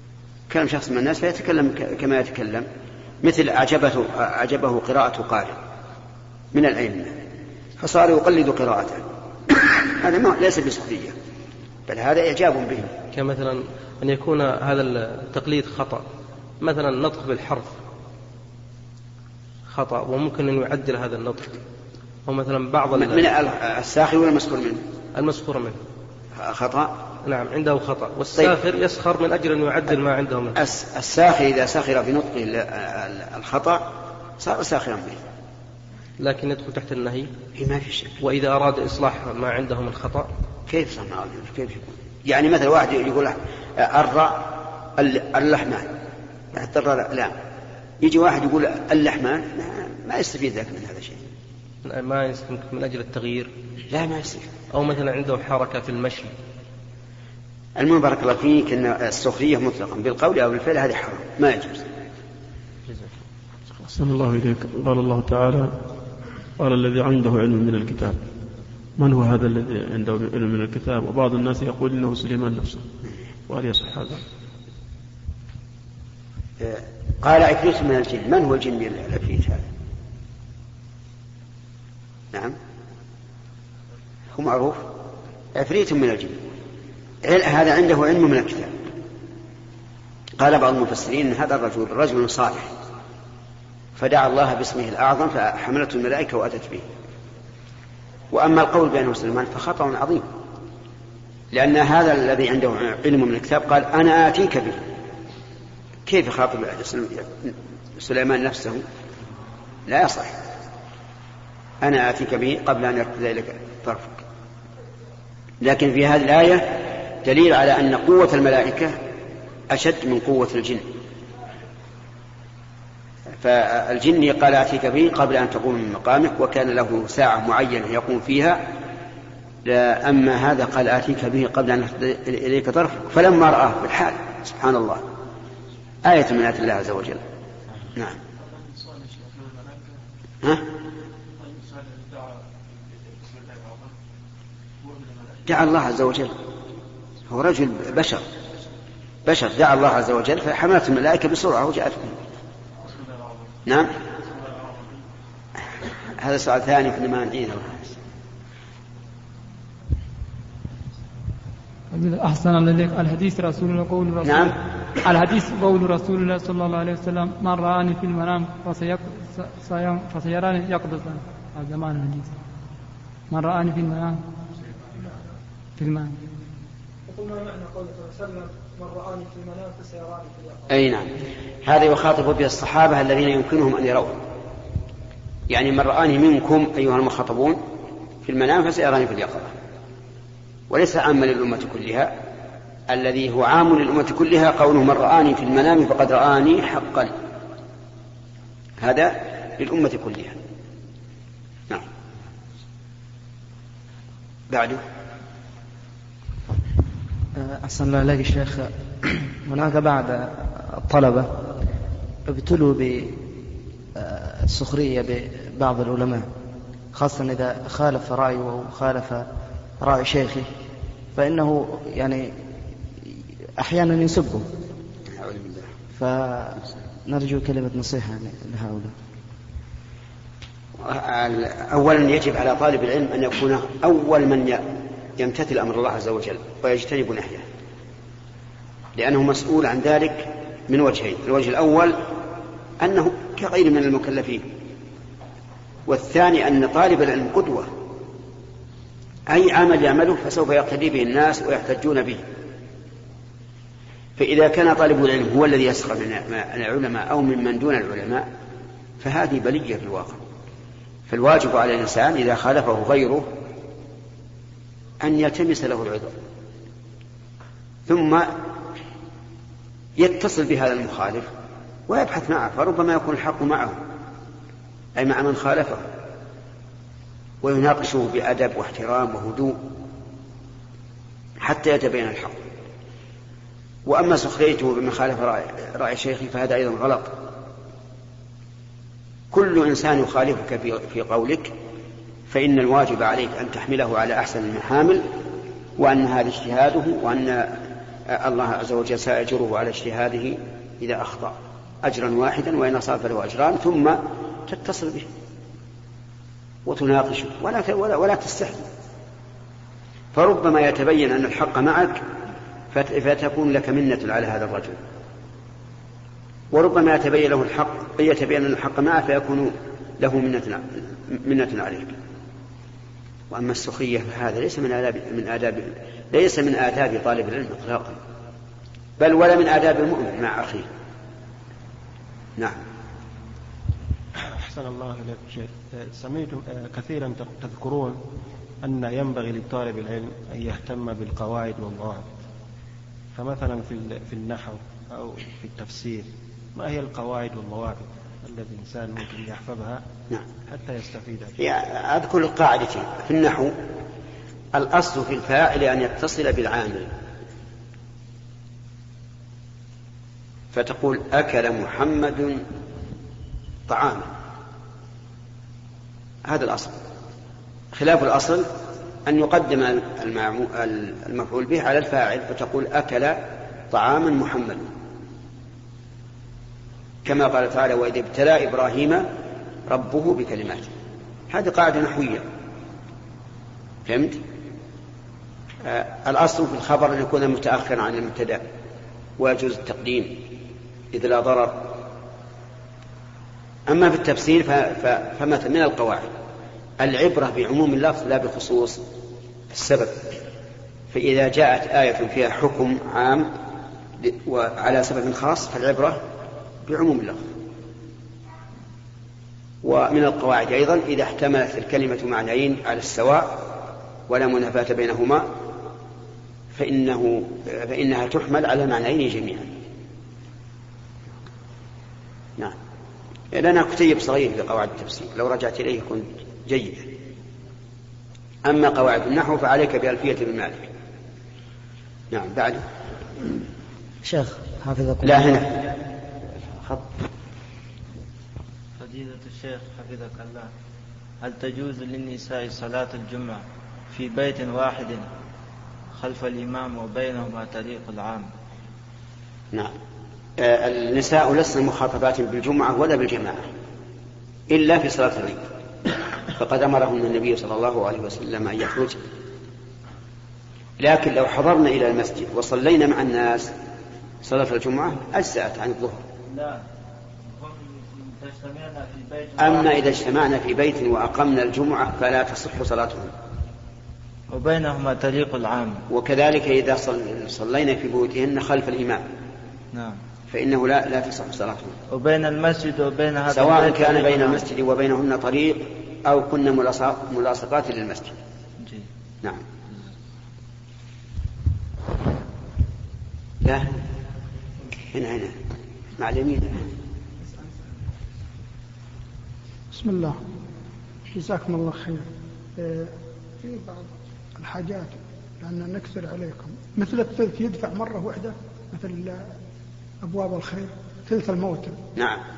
كلام شخص من الناس فيتكلم كما يتكلم. مثل أعجبته أعجبه قراءة قارئ من الأئمة فصار يقلد قراءته. هذا ما ليس بسخرية بل هذا إعجاب به كمثلا أن يكون هذا التقليد خطأ. مثلا نطق بالحرف خطأ وممكن أن يعدل هذا النطق. أو مثلا بعض من الساخر ولا المسخور منه؟ المسخور منه. خطأ. نعم عنده خطأ. والساخر طيب. يسخر من أجل أن يعدل ما عنده منه. الساخر إذا سخر بنطقه الخطأ صار ساخرا به. لكن يدخل تحت النهي. ما في شك. وإذا أراد إصلاح ما عنده من خطأ. كيف صنع كيف يكون؟ يعني مثلا واحد يقول الراء اللحمان تحت الراء لا. يجي واحد يقول اللحمان ما يستفيد ذاك من هذا الشيء ما يستمكن من أجل التغيير. لا ما يستفيد. أو مثلا عنده حركة في المشي. المهم بارك الله فيك إن السخرية مطلقا بالقول أو بالفعل هذه حرام ما يجوز. أحسن الله إليك. قال الله تعالى قال الذي عنده علم من الكتاب. من هو هذا الذي عنده علم من الكتاب؟ وبعض الناس يقول إنه سليمان نفسه. وهل يصح هذا؟ قال عفريت من الجن. من هو الجن العفريت هذا؟ نعم. هو معروف؟ عفريت من الجن. هذا عنده علم من الكتاب. قال بعض المفسرين إن هذا الرجل رجل صالح. فدعا الله باسمه الأعظم فحملته الملائكة وأتت به. وأما القول بأنه سليمان فخطأ عظيم. لأن هذا الذي عنده علم من الكتاب قال أنا آتيك به. كيف يخاطب سليمان نفسه؟ لا يصح. أنا آتيك به قبل أن يركض إليك طرفك. لكن في هذه الآية دليل على أن قوة الملائكة أشد من قوة الجن. فالجن قال أتيك به قبل أن تقوم من مقامك وكان له ساعة معينة يقوم فيها. أما هذا قال آتيك به قبل أن إليك طرفك. فلما رآه بالحال سبحان الله. آية من آيات الله عز وجل. نعم. ها؟ دعا الله عز وجل. هو رجل بشر. بشر دعا الله عز وجل فحملته الملائكة بسرعة وجاءت. نعم. هذا سؤال ثاني كنا ما ندري أحسن الله الحديث رسول الله قول رسول نعم. الحديث قول رسول الله صلى الله عليه وسلم من رآني في المنام فسيراني يقظة هذا زمان الحديث. من رآني في المنام في المنام. معنى قوله صلى الله عليه وسلم من رآني في المنام فسيراني في اليقظة. أي نعم. هذا يخاطب به الصحابة الذين يمكنهم أن يروه يعني من رآني منكم أيها المخاطبون في المنام فسيراني في اليقظة. وليس عاما للأمة كلها. الذي هو عام للأمة كلها قوله من رآني في المنام فقد رآني حقا. هذا للأمة كلها. نعم. بعده. أحسن الله إليك الشيخ هناك بعض الطلبة ابتلوا بالسخرية ببعض العلماء خاصة إذا خالف رأيه أو خالف رأي شيخه فإنه يعني أحيانا يسبه. فنرجو كلمة نصيحة لهؤلاء. أولا يجب على طالب العلم أن يكون أول من يمتثل أمر الله عز وجل ويجتنب نهيه. لأنه مسؤول عن ذلك من وجهين الوجه الأول أنه كغير من المكلفين والثاني أن طالب العلم قدوة أي عمل يعمله فسوف يقتدي به الناس ويحتجون به. فإذا كان طالب العلم هو الذي يسخر من العلماء أو ممن دون العلماء فهذه بلية في الواقع. فالواجب على الإنسان إذا خالفه غيره أن يلتمس له العذر. ثم يتصل بهذا المخالف ويبحث معه فربما يكون الحق معه أي مع من خالفه ويناقشه بأدب واحترام وهدوء حتى يتبين الحق. وأما سخريته بمن خالف رأي شيخي فهذا أيضا غلط. كل إنسان يخالفك في قولك فإن الواجب عليك أن تحمله على أحسن المحامل وأن هذا اجتهاده وأن الله عز وجل سيأجره على اجتهاده إذا أخطأ أجرا واحدا وإن أصاب فله أجران ثم تتصل به وتناقشه. ولا ولا, ولا تستحزن فربما يتبين أن الحق معك فتكون لك منة على هذا الرجل. وربما يتبين له الحق يتبين أن الحق معه فيكون له منة منة عليك. وأما السخرية فهذا ليس من آداب من آداب ليس من آداب طالب العلم إطلاقا. بل ولا من آداب المؤمن مع أخيه. نعم. أحسن الله إليك شيخ. سمعتم كثيرا تذكرون أن ينبغي لطالب العلم أن يهتم بالقواعد والضوابط فمثلا في في النحو أو في التفسير ما هي القواعد والضوابط التي الإنسان ممكن يحفظها نعم. حتى يستفيد. أذكر القاعدتين في النحو. الأصل في الفاعل أن يتصل بالعامل. فتقول أكل محمد طعاما. هذا الأصل. خلاف الأصل أن يقدم المفعول به على الفاعل فتقول أكل طعاما محمد. كما قال تعالى وإذ ابتلى إبراهيم ربه بكلمات. هذه قاعدة نحوية. فهمت؟ آه الأصل في الخبر أن يكون متأخرا عن المبتدأ. ويجوز التقديم إذ لا ضرر. أما في التفسير فمثل من القواعد. العبرة بعموم اللفظ لا بخصوص السبب. فإذا جاءت آية فيها حكم عام وعلى سبب خاص فالعبرة بعموم اللفظ. ومن القواعد أيضا إذا احتملت الكلمة معنيين على السواء ولا منافاة بينهما فإنه فإنها تحمل على المعنيين جميعا. نعم. لنا كتيب صغير لقواعد التفسير. لو رجعت إليه يكون جيدا أما قواعد النحو فعليك بألفية ابن مالك. نعم بعد. شيخ حفظكم لا هنا. فضيلة الشيخ حفظك الله هل تجوز للنساء صلاة الجمعة في بيت واحد خلف الإمام وبينهما طريق العام؟ نعم. آه، النساء لسن مخاطبات بالجمعة ولا بالجماعة إلا في صلاة العيد. فقد أمرهن النبي صلى الله عليه وسلم أن يخرج. لكن لو حضرنا إلى المسجد وصلينا مع الناس صلاة الجمعة أجزأت عن الظهر. لا هم تجتمعنا في بيت أما إذا اجتمعنا في بيت وأقمنا الجمعة فلا تصح صلاتهم. وبينهما طريق العام. وكذلك إذا صل- صلينا في بيوتهن خلف الإمام. نعم. فإنه لا لا تصح صلاتهم. وبين المسجد وبين هذا سواء كان بين. المسجد وبينهن طريق أو كن ملاصق- ملاصقات للمسجد. جيد. نعم. لا. هنا هنا. مع اليمين. بسم الله. جزاكم الله خير. آه، في بعض الحاجات لأن نكثر عليكم. مثل الثلث يدفع مرة واحدة مثل آه، أبواب الخير ثلث الموتى نعم.